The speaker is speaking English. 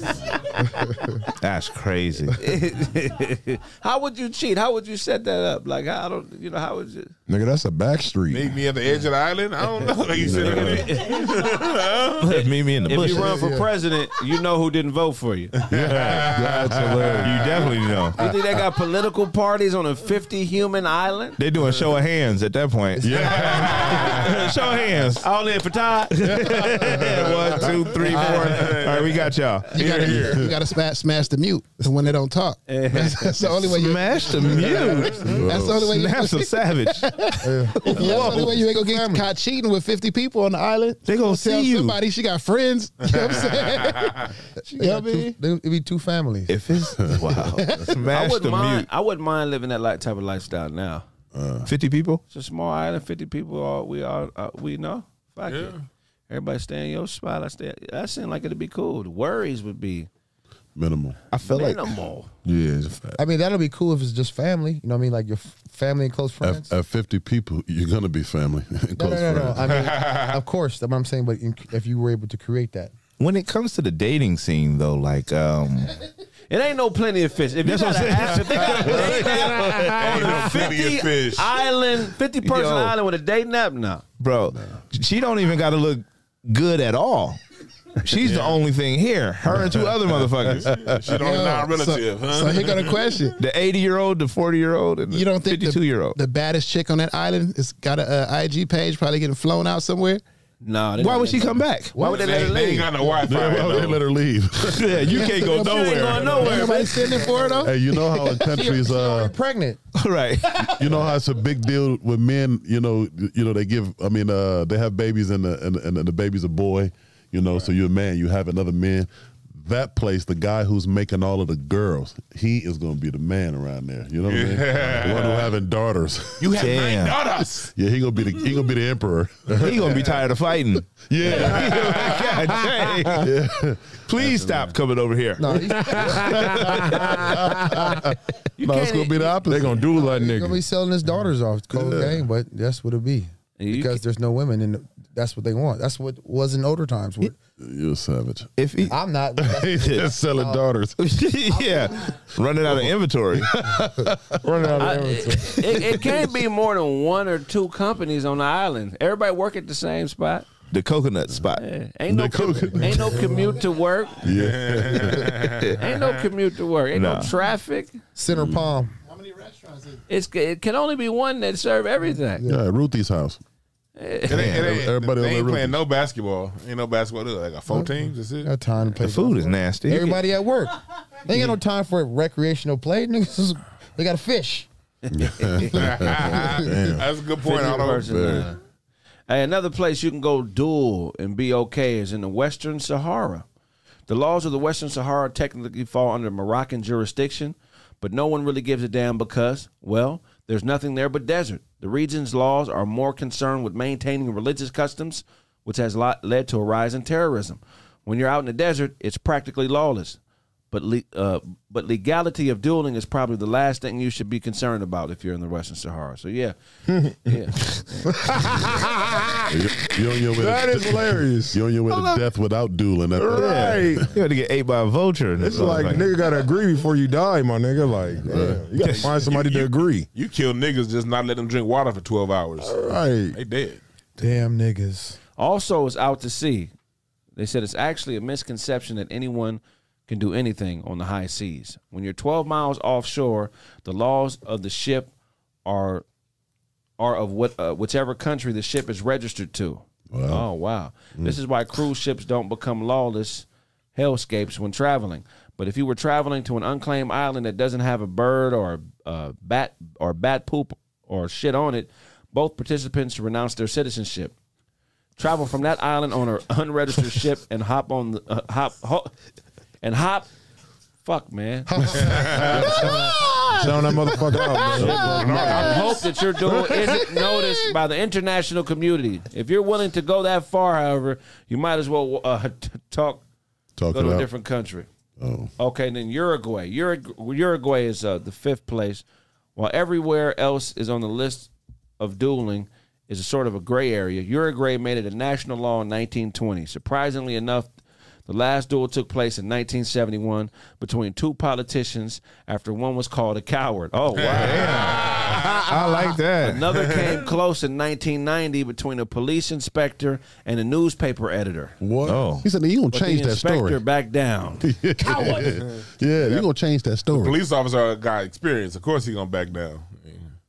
That's crazy. how would you cheat? How would you set that up? Like how- I don't, you know, how would you? Nigga, that's a back street. Meet me at the edge of the island? I don't know. You said Meet me in the if bush. you run for Yeah. president, you know who didn't vote for you. That's hilarious. You definitely know. You think they got political parties on a fifty human island? They doing show of hands at that point. Yeah. show of hands. All in for Todd. One, two, three, four. All right, we got y'all. You gotta, you gotta smash, smash the mute the when they don't talk. That's, that's the only way you smash the mute. That's the only way. Snap you, some savage. That's the only way you ain't gonna get caught cheating with fifty people on the island. They gonna tell see you. somebody she got friends. You know what I'm saying? you know what I mean? It'd be two families. If it's wow, I smash wouldn't the mind. mute. I wouldn't mind living that like type of lifestyle now. Uh. Fifty people. It's a small island, fifty people. All we all uh, we know. Fuck it. Everybody stay in your spot. I stay. That seemed like it'd be cool. The worries would be Minimal. I feel like- Minimal. Yeah, it's a fact. I mean, that'll be cool if it's just family. You know what I mean? Like your f- family and close friends. At, at 50 people, you're going to be family. and No, close no, no, no. friends. I mean, of course, that's what I'm saying. But in, if you were able to create that, When it comes to the dating scene, though, like um, It ain't no plenty of fish. If you That's what got I'm an saying. ass, if they got a date app Ain't no on a plenty of fifty fish. island, fifty person Yo. island with a dating app now. bro, she don't even got to look good at all. She's the only thing here. Her and two other motherfuckers. She the only non-relative, so, huh? So here got a question. The eighty year old, the forty year old, and the You don't think fifty two year old. the baddest chick on that island has got a uh, IG page, probably getting flown out somewhere. No, Why would she come back? Why would they let her They ain't leave? got no Wi Yeah, Fi. why would they let her leave? yeah, you can't go You ain't nowhere. going nowhere. Nobody sending for her though. Hey, you know how in countries, uh, pregnant. right? you know how it's a big deal with men. You know, you know they give. I mean, uh, they have babies, and the and, and the baby's a boy. You know, so you're a man. You have another man. That place, the guy who's making all of the girls, he is going to be the man around there. You know what I mean? Yeah. The one who having daughters. You have Damn. nine daughters. yeah, he gonna be the he gonna be the emperor. He gonna be tired of fighting. yeah, God dang. Please stop coming over here. no, he's no, it's gonna be the opposite. They gonna do that gonna nigga. be selling his daughters off cold game. But that's what it'll be And you because there's no women, and that's what they want. That's what was in older times. What- You're a savage. If he, I'm not. that's- Uh, He's selling daughters. yeah, running out of inventory. Running out I- of it, everything. it- it can't be more than one or two companies on the island. Everybody work at the same spot. The coconut spot. Yeah. Ain't no The com- coconut. ain't no commute to work. Ain't no commute to work. Ain't Nah. no traffic. Center Palm. It's it can only be one that serve everything. Yeah, Ruthie's house. It ain't, it ain't, Everybody on they their ain't roof. playing no basketball. Ain't no basketball. They got four teams. That's it. Got time to play. The food is nasty. Everybody at work. They ain't got no time for recreational play. Niggas, is- they got to fish. That's a good point. I don't Person, uh, hey, another place you can go dual and be okay is in the Western Sahara. The laws of the Western Sahara technically fall under Moroccan jurisdiction, but no one really gives a damn because, well, there's nothing there but desert. The region's laws are more concerned with maintaining religious customs, which has lot, led to a rise in terrorism. When you're out in the desert, it's practically lawless. But le- uh, but legality of dueling is probably the last thing you should be concerned about if you're in the Western Sahara. So yeah, yeah. You're, you're on your way. That to, is hilarious. You're on your way to death without dueling. That, Right. You had to get ate by a vulture. in It's this like motherfucker. nigga gotta agree before you die, my nigga. Like damn, you gotta find somebody to agree. You kill niggas just not let them drink water for twelve hours. Right. They dead. Damn niggas. Also, it's out to sea. They said it's actually a misconception that anyone can do anything on the high seas. When you're 12 miles offshore, the laws of the ship are are of what uh, whichever country the ship is registered to. Oh wow! This is why cruise ships don't become lawless hellscapes when traveling. But if you were traveling to an unclaimed island that doesn't have a bird or a uh, bat or bat poop or shit on it, both participants should renounce their citizenship travel from that island on an unregistered ship and hop on the uh, hop, ho- and hop Fuck, man. Sound that motherfucker out, man. I hope that your doing isn't noticed by the international community. If you're willing to go that far, however, you might as well uh, t- talk, Talk go it to a out. different country. Oh. Okay, and then Uruguay. Urugu- Uruguay is uh, the fifth place, while everywhere else is on the list of dueling is a sort of a gray area. Uruguay made it a national law in 1920. Surprisingly enough, the last duel took place in 1971 between two politicians after one was called a coward. Oh, wow. I like that. Another came close in 1990 between a police inspector and a newspaper editor. What? Oh. He said, "You gonna But the change that story." inspector backed down. yeah, you gonna change that story. Police officer got experience. Of course, he gonna back down.